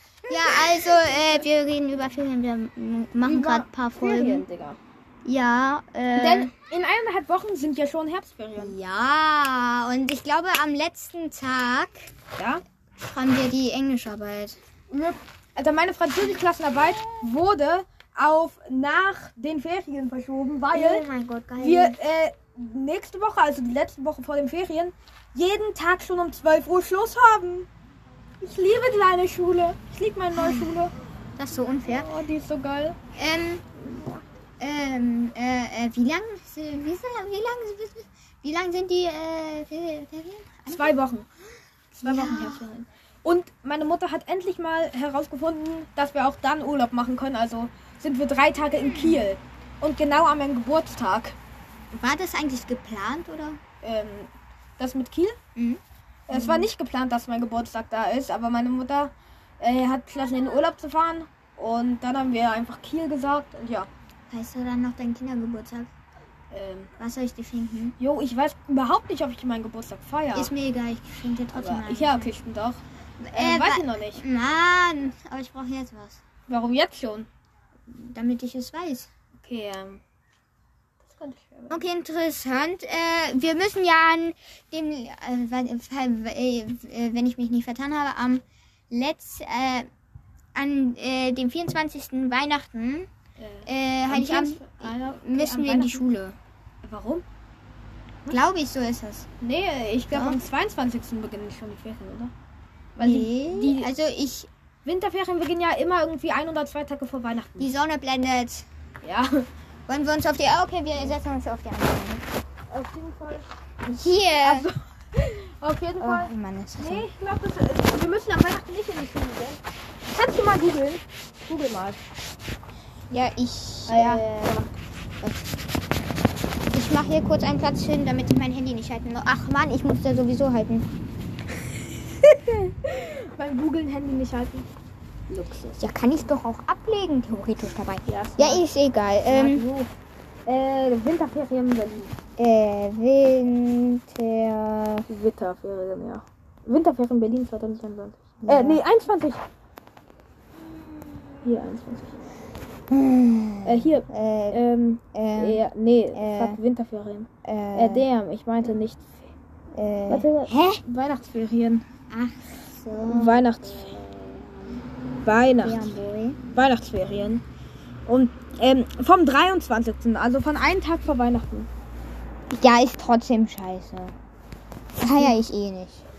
Ja, also äh, wir reden über Ferien. Wir m- machen Über gerade ein paar Folgen. Ferien, Digga. Ja. Äh, Denn in eineinhalb Wochen sind ja schon Herbstferien. ja, und ich glaube am letzten Tag Ja. haben wir die Englischarbeit. Also meine Französischklassenarbeit wurde auf nach den Ferien verschoben, weil Oh mein Gott, geil. wir äh, nächste Woche, also die letzte Woche vor den Ferien, jeden Tag schon um 12 Uhr Schluss haben. Ich liebe kleine Schule. Ich liebe meine neue Schule. das ist so unfair. Oh, die ist so geil. Ähm, ähm, äh, äh, wie lang, wie, wie, wie lang, wie lang sind die äh, Fer- Ferien? Zwei Wochen. Zwei Ja. Wochen Herbstferien. Und meine Mutter hat endlich mal herausgefunden, dass wir auch dann Urlaub machen können. Also sind wir drei Tage in Kiel. Und genau an meinem Geburtstag. War das eigentlich geplant oder? Ähm, das mit Kiel. Mhm. Es war nicht geplant, dass mein Geburtstag da ist, aber meine Mutter äh, hat beschlossen, in den Urlaub zu fahren. Und dann haben wir einfach Kiel gesagt. Und ja, Weißt du dann noch deinen Kindergeburtstag? ähm, Was soll ich dir schenken? jo, ich weiß überhaupt nicht, ob ich meinen Geburtstag feiere. Ist mir egal, ich schenke dir trotzdem aber, einen. ja, okay, stimmt auch. Äh, Äh, weiß wa- ich noch nicht. Mann, aber ich brauche jetzt was. Warum jetzt schon? Damit ich es weiß. Okay, ähm, das könnte schwer werden. Okay, interessant. Äh, wir müssen ja an dem, äh, weil- weil- äh, wenn ich mich nicht vertan habe, am letzt, äh, an äh, dem 24. Weihnachten, Äh, äh, am Heiligabend, 24. Ah, okay, müssen am wir in Weihnachten- die Schule. Warum? Glaube ich, so ist das. Nee, ich glaube Ja. am 22. beginnen schon die Ferien, oder? Weil Nee, die, die also ich, Winterferien beginnen ja immer irgendwie ein oder zwei Tage vor Weihnachten. die Sonne blendet. Ja. Wollen wir uns auf die. ah, Okay, wir setzen uns auf die andere. Seite. Auf jeden Fall. Hier! Also, auf jeden oh Fall. Mann, ist das Nee, ich glaube, das ist, wir müssen am Weihnachten nicht in die Schule gehen. Kannst du mal googeln? Google mal. Ja, ich. Ah ja. Äh, ich mache hier kurz einen Platz hin, damit ich mein Handy nicht halten muss. Ach Mann, ich muss da sowieso halten. Beim Googeln Handy nicht halten. Ja, kann ich doch auch ablegen, theoretisch dabei. Ja, Ja, ist egal. Ähm, Äh, Winterferien in Berlin. äh, Winter. Winterferien, ja. Winterferien Berlin 2021. Äh, nee, 21. Hier 21. Äh, hier. Äh, Ähm, äh, ja, nee, äh, fuck, Winterferien. Äh, äh, damn, ich meinte nicht. äh, Warte, Oh. Hä? Weihnachtsferien. Ach so. Weihnachts. Ja, Weihnachts. boy. Weihnachtsferien. Und ähm, vom 23. Also von einem Tag vor Weihnachten. Ja, ist trotzdem scheiße. Feier ich eh nicht.